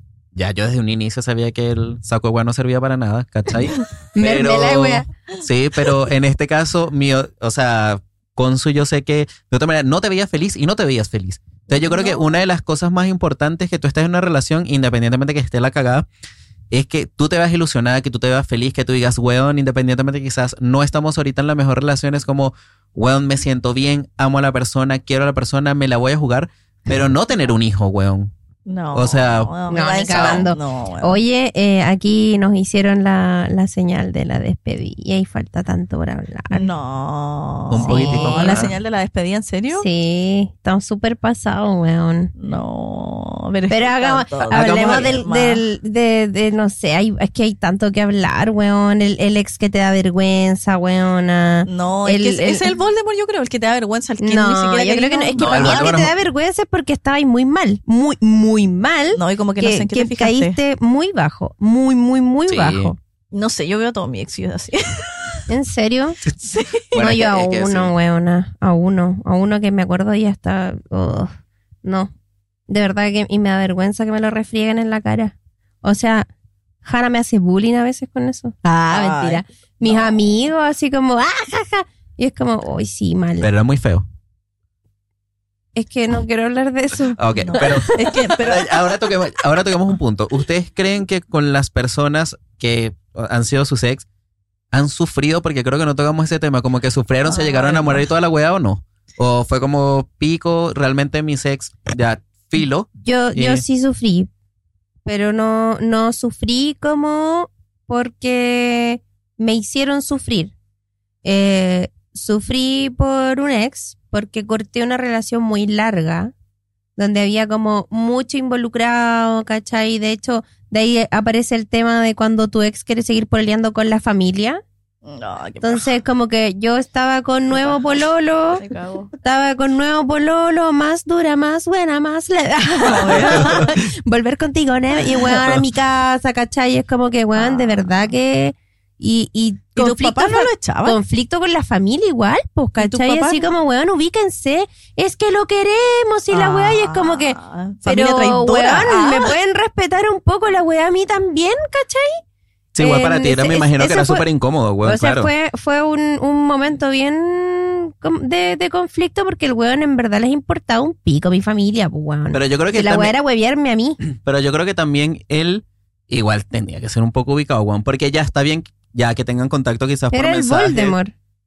ya yo desde un inicio sabía que el saco de weá no servía para nada, ¿cachai? Mermela de wea. Sí, pero en este caso, mi, o o sea, Consu, yo sé que de otra manera no te veías feliz y no te veías feliz. Entonces, yo creo que No. una de las cosas más importantes es que tú estés en una relación, independientemente que esté la cagada, es que tú te veas ilusionada, que tú te veas feliz, que tú digas, weón, independientemente quizás no estamos ahorita en la mejor relación, es como, weón, me siento bien, amo a la persona, quiero a la persona, me la voy a jugar, pero no tener un hijo, weón. No, o sea, weón, me No, va ni a ensar- cagando. No, weón. Oye, eh, aquí nos hicieron la, la señal de la despedida y falta tanto por hablar. No. Un poquitico ¿La más. señal de la despedida, en serio? Sí, estamos súper pasados, weón. No. Pero hagamos, hablemos del, del- de, de- no sé, hay, es que hay tanto que hablar, weón. El, el ex que te da vergüenza, weona. No, El- es, que el- es- es el Voldemort, yo creo, el que te da vergüenza, el que ni No, siquiera yo creo que no, es que No, para el mí el que Bárbaro te es- da vergüenza es porque estabais muy mal, muy, muy mal. No, y como que, que no sé en qué que te fijaste. caíste muy bajo, muy, muy, muy Sí. bajo. No sé, yo veo a todo mi ex y es así. ¿En serio? Bueno, no, es que- yo a es que sí. uno, weona. A uno. A uno que me acuerdo y hasta. ugh, no. De verdad que. Y me da vergüenza que me lo refrieguen en la cara. O sea, Hanna me hace bullying a veces con eso. Ah, Ay, mentira. Mis no. amigos, así como. ¡Ah, jaja! Y es como, uy, sí, mal. Pero era muy feo. es que no quiero hablar de eso. Ok, No. pero Es que, pero, Pero ahora toquemos, ahora toquemos un punto. ¿Ustedes creen que con las personas que han sido sus ex han sufrido? Porque creo que no tocamos ese tema. Como que sufrieron, se Ay, llegaron a no. enamorar y toda la weá o no. O fue como pico, realmente mis ex ya filo. Yo, yo Eh. sí sufrí, pero no, no sufrí como porque me hicieron sufrir. Eh, sufrí por un ex, porque corté una relación muy larga, donde había como mucho involucrado, ¿cachai? De hecho, de ahí aparece el tema de cuando tu ex quiere seguir peleando con la familia. No, qué Entonces, como que yo estaba con nuevo pololo, paja. Me cago. estaba con nuevo pololo, más dura, más buena, más le Volver contigo, ¿no? Y weón a mi casa, ¿cachai? Es como que, weón, de verdad que. Y, y, ¿Y tus conflicto papás Ah. no fa- lo echaban? conflicto con la familia igual, pues, ¿cachai? papás Así no? como, weón, ubíquense, es que lo queremos y la weá, y es como que, Ah, pero, Familia traidora. weón, ¿me Ah. pueden respetar un poco la weá a mí también, cachai? Sí, igual para ti, era, Ese- me imagino ese que era fue- súper incómodo, weón, o sea, claro. fue, fue un, un momento bien com- de, de conflicto porque el weón en verdad les importaba un pico a mi familia, pues, weón. Pero yo creo que Si la weá también- era huevearme a mí. Pero yo creo que también él igual tenía que ser un poco ubicado, weón, porque ya está bien, ya que tengan contacto quizás por Era el mensaje. Voldemort,